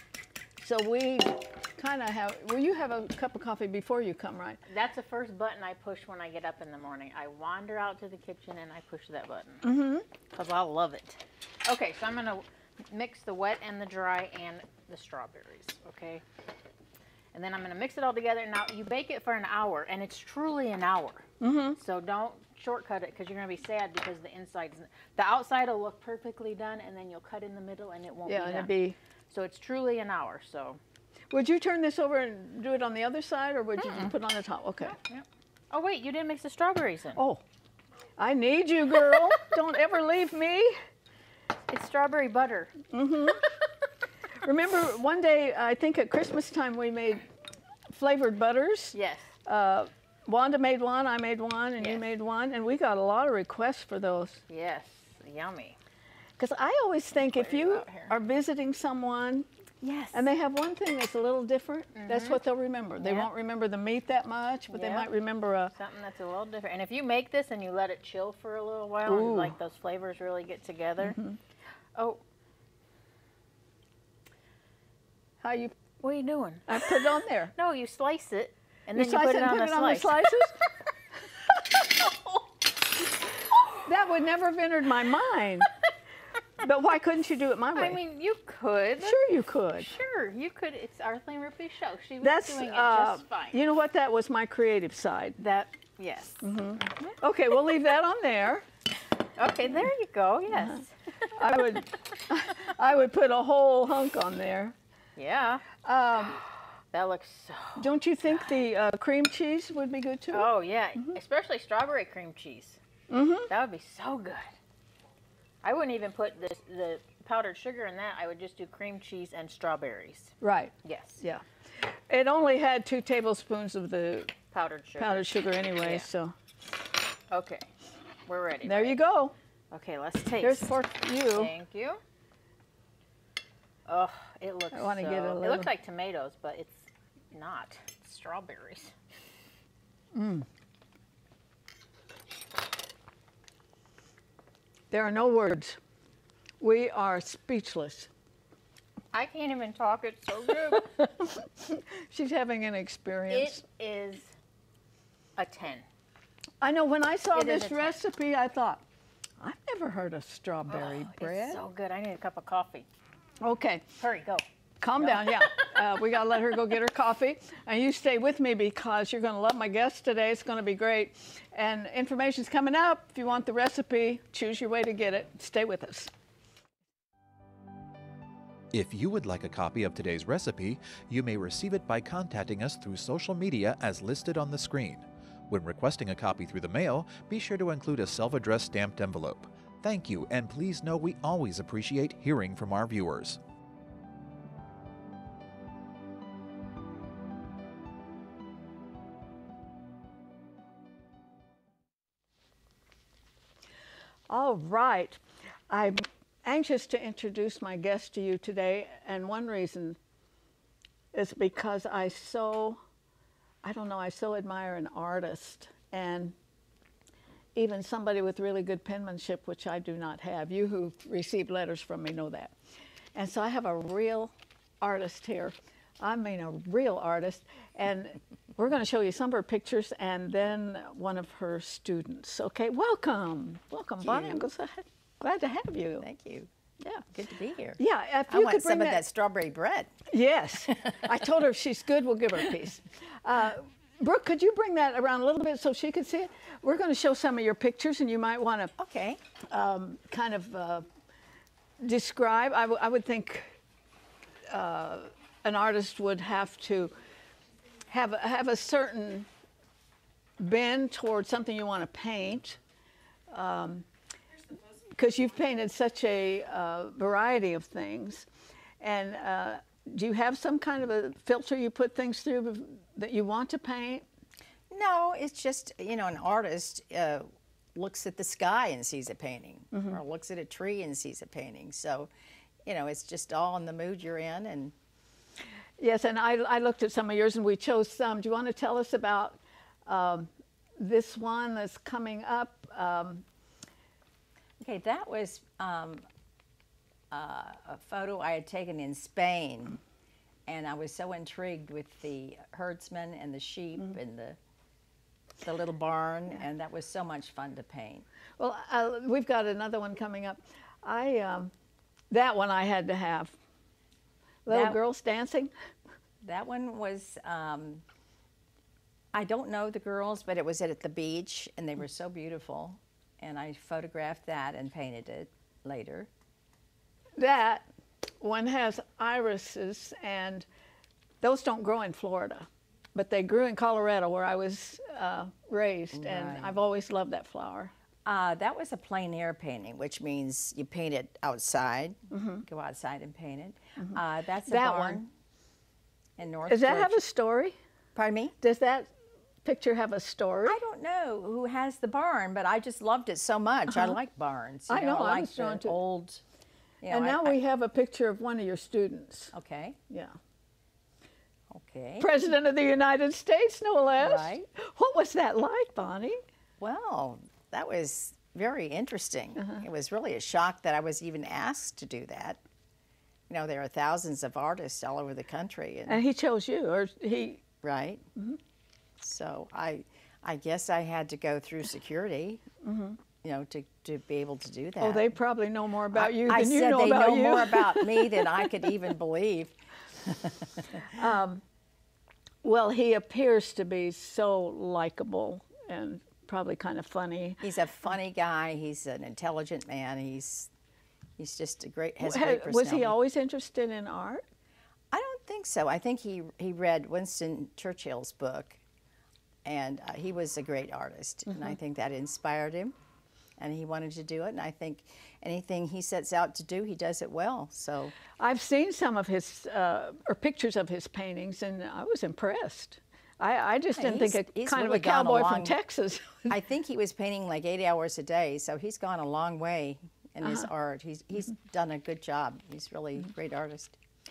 So we kind of have. Well, you have a cup of coffee before you come, right? That's the first button I push when I get up in the morning. I wander out to the kitchen and I push that button. Mm-hmm. Because I love it. Okay, so I'm going to mix the wet and the dry and the strawberries, okay? And then I'm going to mix it all together. Now, you bake it for an hour, and it's truly an hour. Mm-hmm. So don't shortcut it because you're going to be sad because the inside's, the outside will look perfectly done, and then you'll cut in the middle and it won't Yeah, be done. it'd be. So it's truly an hour, so. Would you turn this over and do it on the other side, or would you just put it on the top? Okay. Yep. Oh, wait, you didn't mix the strawberries in. Oh, I need you, girl. Don't ever leave me. It's strawberry butter. Mm-hmm. Remember one day, I think at Christmas time, we made flavored butters. Yes. Uh, Wanda made one, I made one, and you made one, and we got a lot of requests for those. Yes. Yummy. Because I always think if you you are visiting someone Yes. and they have one thing that's a little different, that's what they'll remember. They Mm-hmm. Won't remember the meat that much, but they might remember a. Something that's a little different. And if you make this and you let it chill for a little while, Ooh. Mm-hmm. and like those flavors really get together. Oh, How you? what are you doing? I put it on there. No, you slice it and You then you put it and on put it on the slices. that would never have entered my mind. But why couldn't you do it my way? I mean, you could. sure you could. Sure, you could. It's Arthelene Rippy's show. She was That's doing it uh, just fine. you know what? That was my creative side. that, yes. Mm-hmm. Okay, we'll leave that on there. Okay, there you go. Yes. Uh-huh. I would, I would put a whole hunk on there. yeah. Um, That looks so. don't you think the uh, cream cheese would be good too? Oh yeah, especially strawberry cream cheese. Mm-hmm. That would be so good. I wouldn't even put the the powdered sugar in that. I would just do cream cheese and strawberries. Right. Yes. Yeah. It only had two tablespoons of the Powdered sugar. powdered sugar anyway, Yeah. so Okay. We're ready. there right? you go. Okay, let's taste. There's for you. Thank you. Oh, it looks. I wanna get a so- It looks like tomatoes, but it's not. It's strawberries. Mm. There are no words. We are speechless. I can't even talk. It's so good. She's having an experience. it is a ten. I know when I saw It is this recipe, I thought, I've never heard of strawberry Oh, bread. It's so good. I need a cup of coffee. okay, Hurry, go. Calm down. Yeah, uh, we got to let her go get her coffee. And you stay with me because you're going to love my guest today. It's going to be great. And information's coming up. If you want the recipe, choose your way to get it. Stay with us. If you would like a copy of today's recipe, you may receive it by contacting us through social media as listed on the screen. When requesting a copy through the mail, be sure to include a self addressed stamped envelope. Thank you, and please know we always appreciate hearing from our viewers. All right. I'm anxious to introduce my guest to you today, and one reason is because I so, I don't know, I so admire an artist and even somebody with really good penmanship, which I do not have. You who received letters from me know that. And so I have a real artist here. I mean, a real artist. And we're going to show you some of her pictures and then one of her students. Okay, welcome. Welcome, Bonnie. I'm so glad to have you. Thank you. Yeah. Good to be here. Yeah, if I want could bring some of that strawberry bread. Yes. I told her if she's good, we'll give her a piece. Uh, Brooke, could you bring that around a little bit so she could see it? We're going to show some of your pictures, and you might want to Okay. um, kind of uh, describe. I, w- I would think uh, an artist would have to have a, have a certain bend towards something you want to paint, because you've painted such a uh, variety of things. And uh, do you have some kind of a filter you put things through that you want to paint? No, it's just, you know, an artist uh, looks at the sky and sees a painting, Mm-hmm. or looks at a tree and sees a painting. So, you know, it's just all in the mood you're in. And Yes, and I, I looked at some of yours and we chose some. Do you want to tell us about um, this one that's coming up? Um, okay, that was um, uh, a photo I had taken in Spain. and I was so intrigued with the herdsmen and the sheep Mm-hmm. and the the little barn, and that was so much fun to paint. Well, uh, we've got another one coming up. I um, that one I had to have. Little That- girls dancing. That one was. Um, I don't know the girls, but it was at the beach, and they were so beautiful, and I photographed that and painted it later. That one has irises, and those don't grow in Florida, but they grew in Colorado where I was uh, raised, and I've always loved that flower. Uh, that was a plein air painting, which means you paint it outside, go outside and paint it. Uh, that's a Mm-hmm. That barn one. in North. Does that have a story? Pardon me? Does that picture have a story? I don't know who has the barn, but I just loved it so much. I like barns. you Uh-huh. I know, I like was drawn to old. You know, and I- now I- we have a picture of one of your students. okay, Yeah. okay. President of the United States, no less. Right. What was that like, Bonnie? Well, that was very interesting. Uh-huh. It was really a shock that I was even asked to do that. You know, there are thousands of artists all over the country, and And he chose you, or he. right? Mm-hmm. So I, I guess I had to go through security, you know, to, to be able to do that. Oh, they probably know more about I, you than I you said know they about know you. more about me than I could even believe. well, he appears to be so likable and probably kind of funny. He's a funny guy. He's an intelligent man. He's he's just a great has a great was he always interested in art? I don't think so. I think he he read Winston Churchill's book, and uh, he was a great artist, and Mm-hmm. I think that inspired him, and he wanted to do it. And I think anything he sets out to do, he does it well. So I've seen some of his uh, or pictures of his paintings, and I was impressed. I, I just Yeah, didn't think a he's kind really of a cowboy along- from Texas. I think he was painting like eight hours a day. So he's gone a long way in his Uh-huh. art. He's he's Mm-hmm. done a good job. He's really a great artist.